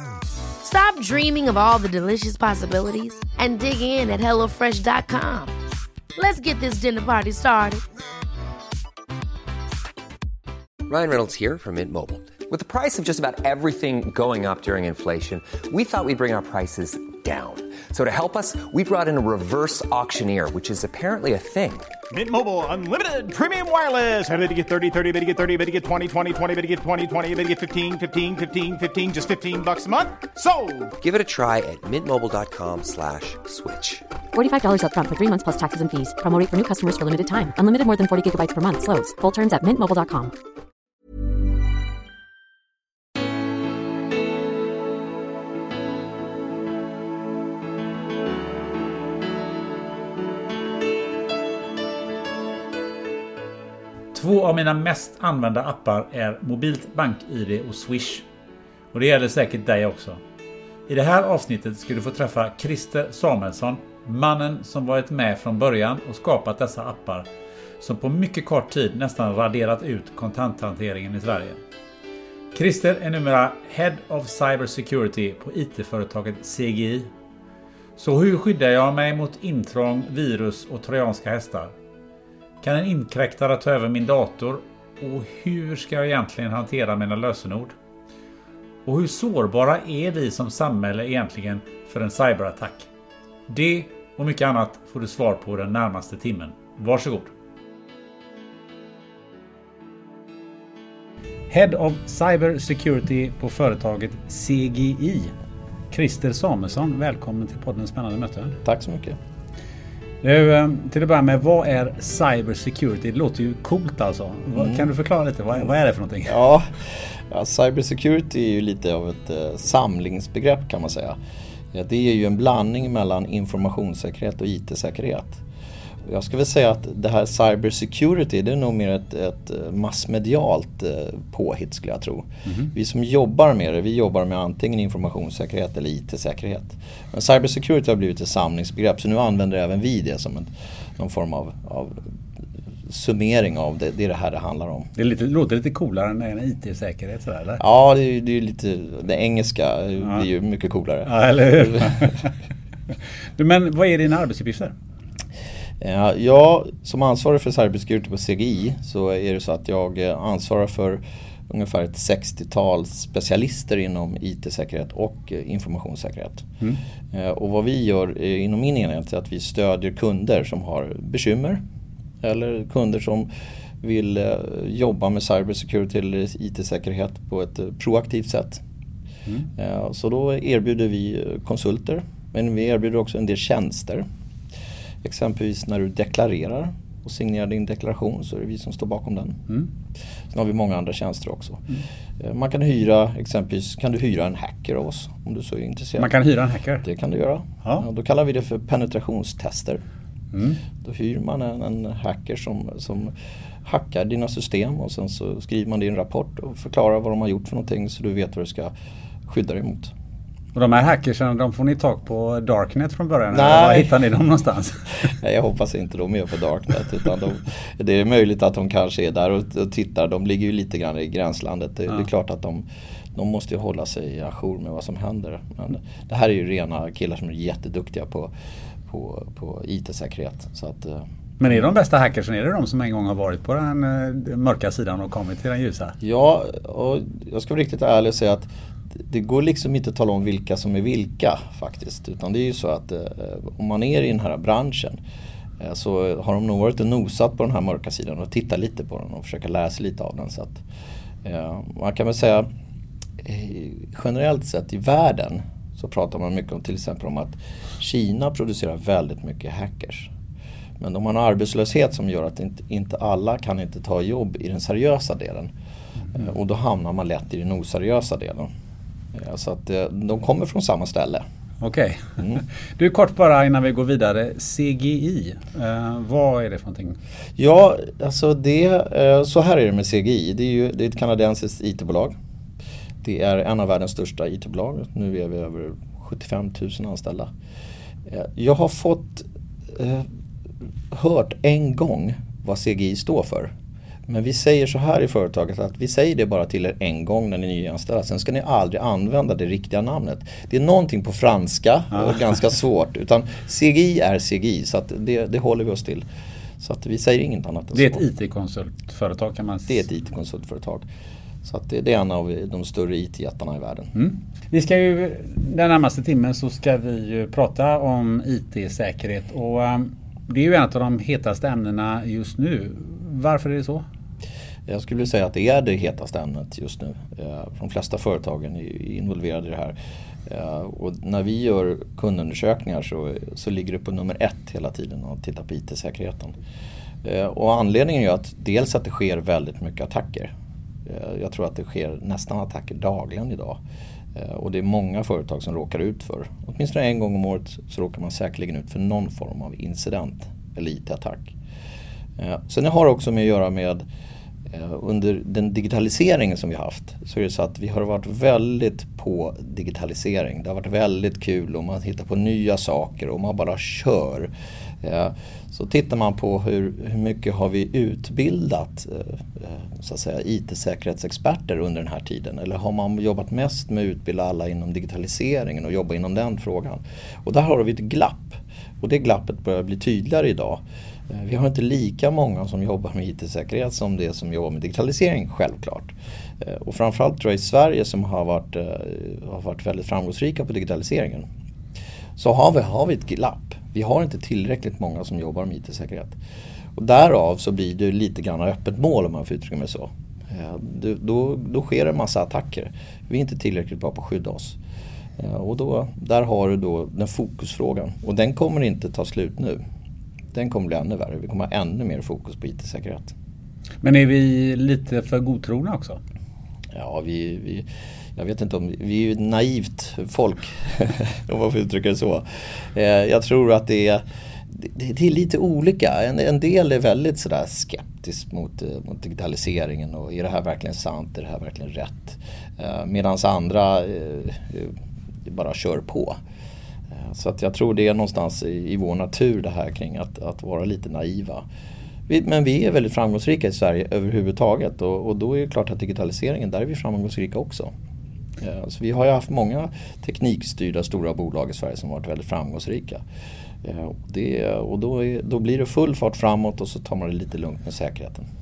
Stop dreaming of all the delicious possibilities and dig in at HelloFresh.com. Let's get this dinner party started. Ryan Reynolds here from Mint Mobile. With the price of just about everything going up during inflation, we thought we'd bring our prices down. So to help us, we brought in a reverse auctioneer, which is apparently a thing. Mint Mobile unlimited premium wireless. Ready to get 30, 30, bit to get 30, bit to get 20, 20, 20, bit to get 20, 20, bit to get 15, 15, 15, 15 just 15 bucks a month. So, Give it a try at mintmobile.com slash switch. $45 upfront for three months plus taxes and fees. Promo for new customers for limited time. Unlimited more than 40 gigabytes per month. Slows. Full terms at mintmobile.com. Två av mina mest använda appar är mobilt BankID och Swish. Och det gäller säkert dig också. I det här avsnittet ska du få träffa Christer Samuelsson, mannen som varit med från början och skapat dessa appar som på mycket kort tid nästan raderat ut kontanthanteringen i Sverige. Christer är numera Head of Cyber Security på IT-företaget CGI. Så hur skyddar jag mig mot intrång, virus och trojanska hästar? Kan en inkräktare ta över min dator? Och hur ska jag egentligen hantera mina lösenord? Och hur sårbara är vi som samhälle egentligen för en cyberattack? Det och mycket annat får du svar på den närmaste timmen. Varsågod! Head of Cyber Security på företaget CGI. Christer Samuelsson, välkommen till podden Spännande möten. Tack så mycket. Nu, eh, till att börja med, vad är cyber security? Det låter ju coolt alltså. Vad- Kan du förklara lite? Vad, vad är det för någonting? Ja, ja cyber security är ju lite av ett eh, samlingsbegrepp kan man säga. Ja, det är ju en blandning mellan informationssäkerhet och IT-säkerhet. Jag skulle väl säga att det här cyber security det är nog mer ett, ett eh, massmedialt eh, påhitt skulle jag tro. Vi som jobbar med det, vi jobbar med antingen informationssäkerhet eller IT-säkerhet. Men cyber security har blivit ett samlingsbegrepp så nu använder även vi det som en, någon form av, av summering av det. Det är det här det handlar om. Det, är lite, det låter lite coolare än IT-säkerhet sådär eller? Ja, det är, ju- är lite, det engelska blir ju mycket coolare. Ja, eller hur? Du, Men vad är dina arbetsuppgifter? Ja, jag som ansvarig för cybersecurity på CGI så är det så att jag eh, ansvarar för ungefär ett 60-tal specialister inom IT-säkerhet och eh, informationssäkerhet. Eh, Och vad vi gör eh, inom min enhet är att vi stödjer kunder som har bekymmer eller kunder som vill eh, jobba med cybersecurity eller IT-säkerhet på ett eh, proaktivt sätt. Eh, Så då erbjuder vi eh, konsulter men vi erbjuder också en del tjänster. Exempelvis när du deklarerar och signerar din deklaration så är det vi som står bakom den. Sen har vi många andra tjänster också. Eh, Man kan hyra, exempelvis kan du hyra en hacker av oss om du så är intresserad. Man kan hyra en hacker? Det kan du göra. Ja. Ja, då kallar vi det för penetrationstester. Mm. Då hyr man en, en hacker som, som hackar dina system och sen så skriver man din rapport och förklarar vad de har gjort för någonting så du vet vad du ska skydda dig mot. Och de här hackersen, de får ni tag på Darknet från början? Nej. Var hittar ni dem någonstans? Nej, jag hoppas inte de är på Darknet. Utan de, det är möjligt att de kanske är där och, och tittar. De ligger ju lite grann i gränslandet. Det, det är klart att de, de måste ju hålla sig ajour med vad som händer. Men det här är ju rena killar som är jätteduktiga på, på, på IT-säkerhet. Så att, eh, Men är de bästa hackersen, är det de som en gång har varit på den eh, mörka sidan och kommit till den ljusa? Ja, och jag ska vara riktigt ärlig och säga att det- går liksom inte att tala om vilka som är vilka faktiskt. Utan det är ju så att eh, om man är i den här branschen eh, så har de nog varit och nosat på den här mörka sidan och tittat lite på den och försöka lära sig lite av den. Så att, eh, man kan väl säga eh, generellt sett i världen så pratar man mycket om till exempel om att Kina producerar väldigt mycket hackers. Men de har en arbetslöshet som gör att inte, inte alla kan inte ta jobb i den seriösa delen. Mm. Och då hamnar man lätt i den oseriösa delen. Eh, Så att eh, de kommer från samma ställe. Okej. Okay. Mm. Du kort bara innan vi går vidare. CGI, eh, vad är det för någonting? Ja, alltså det, eh, så här är det med CGI. Det är, ju, det är ett kanadensiskt IT-bolag. Det är en av världens största IT-bolag. Nu är vi över 75 000 anställda. Eh, jag har fått eh, hört en gång vad CGI står för. Men vi säger så här i företaget att vi säger det bara till er en gång när ni nyanställer. Sen ska ni aldrig använda det riktiga namnet. Det är någonting på franska och ganska svårt. Utan CGI är CGI så det, det håller vi oss till. Så att vi säger inget annat. Det är ett IT-konsultföretag kan man säga. Det är ett IT-konsultföretag. Så det, det, är en av de större IT-jättarna i världen. Mm. Vi ska ju, den närmaste timmen så ska vi prata om IT-säkerhet. Och um, det är ju en av de hetaste ämnena just nu. Varför är det så? Jag skulle säga att det är det hetaste ämnet just nu. Eh, de flesta företagen är involverade i det här. Eh, och när vi gör kundundersökningar så, så ligger det på nummer ett hela tiden att titta på IT-säkerheten. Eh, och anledningen är att dels att det sker väldigt mycket attacker. Jag tror att det sker nästan attacker dagligen idag. Och det är många företag som råkar ut för, åtminstone en gång om året så råkar man säkerligen ut för någon form av incident eller IT-attack. Sen har det också med att göra med Eh, under den digitaliseringen som vi haft så är det så att vi har varit väldigt på digitalisering. Det har varit väldigt kul och man hittar på nya saker och man bara kör. Eh, så tittar man på hur, hur mycket har vi utbildat eh, så att säga, IT-säkerhetsexperter under den här tiden? Eller har man jobbat mest med att utbilda alla inom digitaliseringen och jobba inom den frågan? Och där har vi ett glapp. Och det glappet börjar bli tydligare idag. Eh, vi har inte lika många som jobbar med IT-säkerhet som det som jobbar med digitalisering, självklart. Eh, och framförallt tror jag i Sverige som har varit, eh, har varit väldigt framgångsrika på digitaliseringen så har vi, har vi ett glapp. Vi har inte tillräckligt många som jobbar med IT-säkerhet. Och därav så blir det lite grann öppet mål om man får uttrycka mig så. Då, då sker det en massa attacker. Vi är inte tillräckligt bra på att skydda oss. Och då, där har du då den fokusfrågan. Och den kommer inte ta slut nu den kommer bli ännu värre. Vi kommer ha ännu mer fokus på IT-säkerhet. Men är vi lite för godtrogna också? Ja, vi, vi, jag vet inte om, vi är ju naivt folk om man får uttrycka det så. Eh, jag tror att det är, det, det är lite olika. En, en, del är väldigt sådär skeptisk mot, eh, mot digitaliseringen och är det här verkligen sant? Är det här verkligen rätt? Eh, Medan andra bara kör på. Så att jag tror det är någonstans i, i vår natur det här kring att, att vara lite naiva. Vi, men vi är väldigt framgångsrika i Sverige överhuvudtaget och, och då är det klart att digitaliseringen, där är vi framgångsrika också. Så vi har ju haft många teknikstyrda stora bolag i Sverige som varit väldigt framgångsrika. Det, och då, är, då blir det full fart framåt och så tar man det lite lugnt med säkerheten.